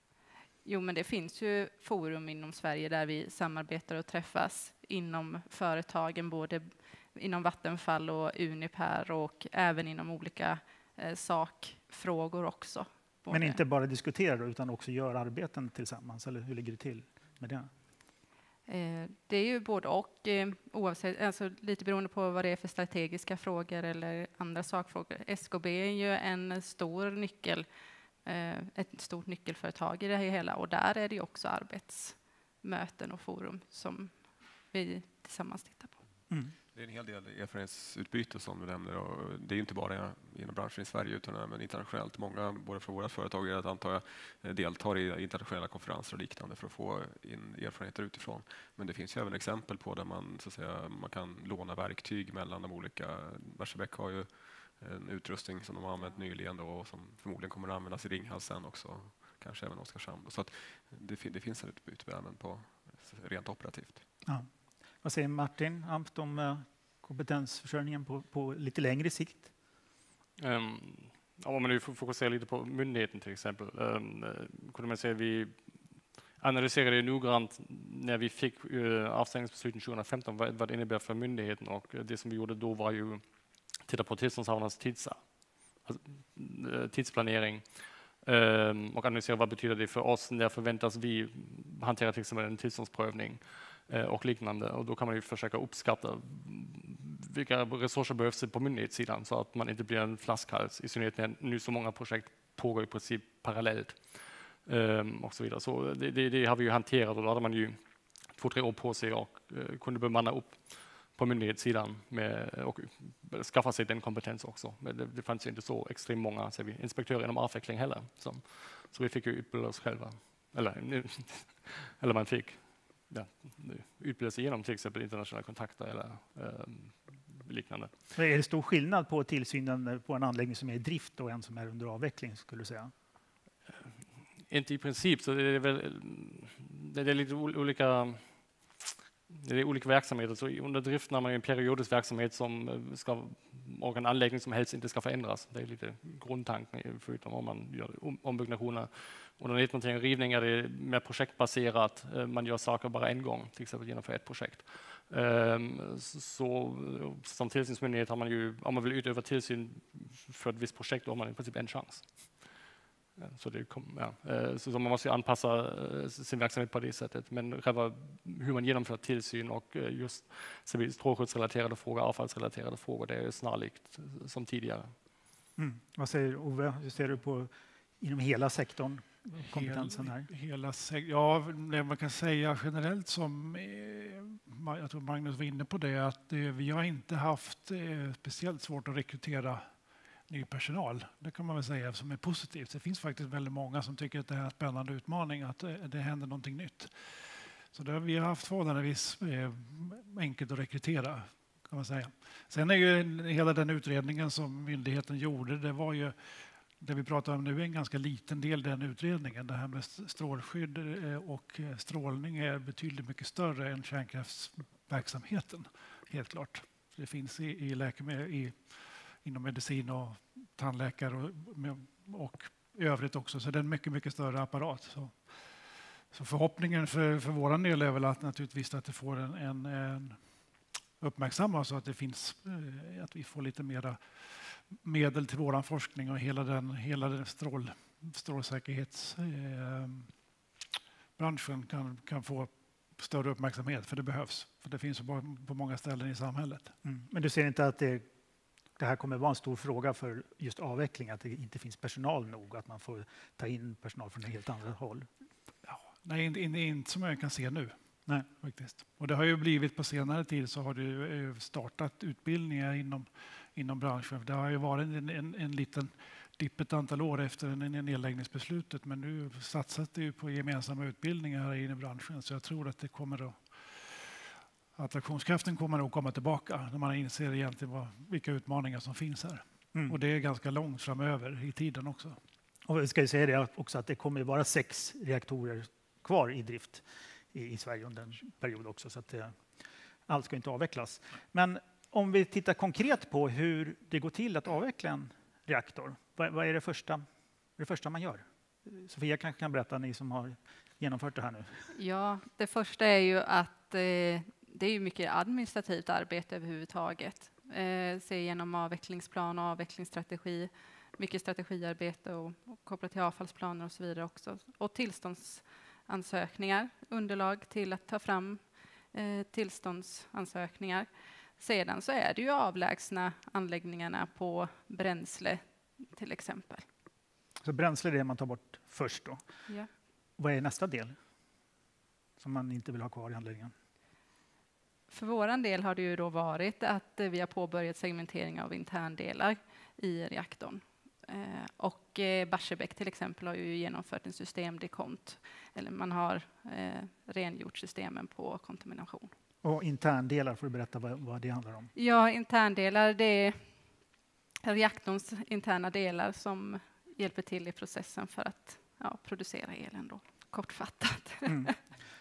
Jo, men det finns ju forum inom Sverige där vi samarbetar och träffas inom företagen, både inom Vattenfall och Uniper och även inom olika eh, sakfrågor också. Men inte bara diskutera utan också göra arbeten tillsammans, eller hur ligger det till med det? Eh, det är ju både och, eh, oavsett, alltså lite beroende på vad det är för strategiska frågor eller andra sakfrågor. SKB är ju en stor nyckel ett stort nyckelföretag i det hela och där är det också arbetsmöten och forum som vi tillsammans tittar på. Mm. Det är en hel del erfarenhetsutbyte som du nämner och det är inte bara inom branschen i Sverige utan även internationellt. Många, både från våra företag och antar jag, eh, deltar i internationella konferenser och liknande för att få in erfarenheter utifrån. Men det finns ju även exempel på där man, så att säga, man kan låna verktyg mellan de olika. Barsebäck har ju en utrustning som de har använt nyligen då, och som förmodligen kommer att användas i Ringhals sen också, kanske även Oskarshamn. Så att det, det finns ett utbyte även på rent operativt. Ja. Vad säger Martin Ampt om eh, kompetensförsörjningen på, på lite längre sikt? Um, om man nu fokuserar lite på myndigheten till exempel, um, kunde man säga vi analyserade noggrant när vi fick uh, avstängningsbesluten 2015 vad, vad det innebär för myndigheten och det som vi gjorde då var ju titta på tillståndshavarnas tids, alltså, eh, tidsplanering ehm, och analysera vad betyder det för oss. När förväntas vi hantera till exempel en tillståndsprövning eh, och liknande. Och då kan man ju försöka uppskatta vilka resurser behövs på myndighetssidan så att man inte blir en flaskhals, i synnerhet när nu så många projekt pågår i princip parallellt. Ehm, och så vidare. Så det, det, det, har vi ju hanterat och då hade man ju två, tre år på sig och eh, kunde bemanna upp på myndighetssidan med, och skaffa sig den kompetens också. Men det, det fanns ju inte så extremt många vi, inspektörer inom avveckling heller. Så, så vi fick ju utbilda oss själva. Eller, eller man fick ja, utbilda sig genom till exempel internationella kontakter eller eh, liknande. Men är det stor skillnad på tillsynen på en anläggning som är i drift och en som är under avveckling? skulle du säga? Inte i princip, så det är väl det är lite olika det är olika verksamheter. Så under driften har man är en periodisk verksamhet som eh, ska, och en anläggning som helst inte ska förändras. Det är lite grundtanken, förutom om man gör ombyggnationer. Under nedmontering och rivning är det mer projektbaserat. Eh, man gör saker bara en gång, till exempel genomför ett projekt. Ehm, så eh, som tillsynsmyndighet har man ju, om man vill utöva tillsyn för ett visst projekt, då har man i princip en chans. Så, det kom, ja. Eh, så man måste anpassa eh, sin verksamhet på det sättet. Men själva hur man genomför tillsyn och eh, just strålskyddsrelaterade frågor, avfallsrelaterade frågor, det är snarlikt som tidigare. Mm. Vad säger Ove? Hur ser du på inom hela sektorn? Kompetensen här? Hela, ja, det man kan säga generellt som jag tror Magnus var inne på det, att vi har inte haft speciellt svårt att rekrytera ny personal. Det kan man väl säga som är positivt. Det finns faktiskt väldigt många som tycker att det är en spännande utmaning, att eh, det händer någonting nytt. Så det har vi har haft förhållandevis eh, enkelt att rekrytera. kan man säga. Sen är ju hela den utredningen som myndigheten gjorde, det var ju det vi pratar om nu är en ganska liten del den utredningen. Det här med strålskydd eh, och eh, strålning är betydligt mycket större än kärnkraftsverksamheten, helt klart. Det finns i, i läkemedel, i inom medicin och tandläkare och, och i övrigt också. Så det är en mycket, mycket större apparat. Så, så förhoppningen för, för vår del är väl att naturligtvis att det får en, en, en uppmärksammas och att det finns, eh, att vi får lite mera medel till vår forskning och hela den, hela den strål, strålsäkerhetsbranschen eh, kan, kan få större uppmärksamhet, för det behövs. För det finns på, på många ställen i samhället. Mm. Men du ser inte att det det här kommer vara en stor fråga för just avveckling, att det inte finns personal nog, att man får ta in personal från helt andra håll? Ja, nej, inte, inte som jag kan se nu. Nej, faktiskt. Och det har ju blivit på senare tid så har det eh, startat utbildningar inom, inom branschen. Det har ju varit en, en, en liten dipp ett antal år efter nedläggningsbeslutet men nu satsas det ju på gemensamma utbildningar i branschen så jag tror att det kommer att attraktionskraften kommer nog komma tillbaka när man inser egentligen vad, vilka utmaningar som finns här. Mm. Och det är ganska långt framöver i tiden också. Och vi ska säga det också att det kommer vara sex reaktorer kvar i drift i, i Sverige under en period också. Så att det, allt ska inte avvecklas. Men om vi tittar konkret på hur det går till att avveckla en reaktor. Vad, vad är det första, det första man gör? Sofia kanske kan berätta, ni som har genomfört det här nu. Ja, det första är ju att eh, det är ju mycket administrativt arbete överhuvudtaget. Eh, se igenom avvecklingsplan och avvecklingsstrategi, mycket strategiarbete och, och kopplat till avfallsplaner och så vidare också. Och tillståndsansökningar, underlag till att ta fram eh, tillståndsansökningar. Sedan så är det ju avlägsna anläggningarna på bränsle till exempel. Så bränsle är det man tar bort först då? Ja. Vad är nästa del som man inte vill ha kvar i anläggningen? För vår del har det ju då varit att vi har påbörjat segmentering av interndelar i reaktorn. Eh, och eh, Barsebäck till exempel har ju genomfört en systemdekont, eller man har eh, rengjort systemen på kontamination. Och interndelar, får du berätta vad, vad det handlar om? Ja, interndelar, det är reaktorns interna delar som hjälper till i processen för att ja, producera elen då, kortfattat. Mm.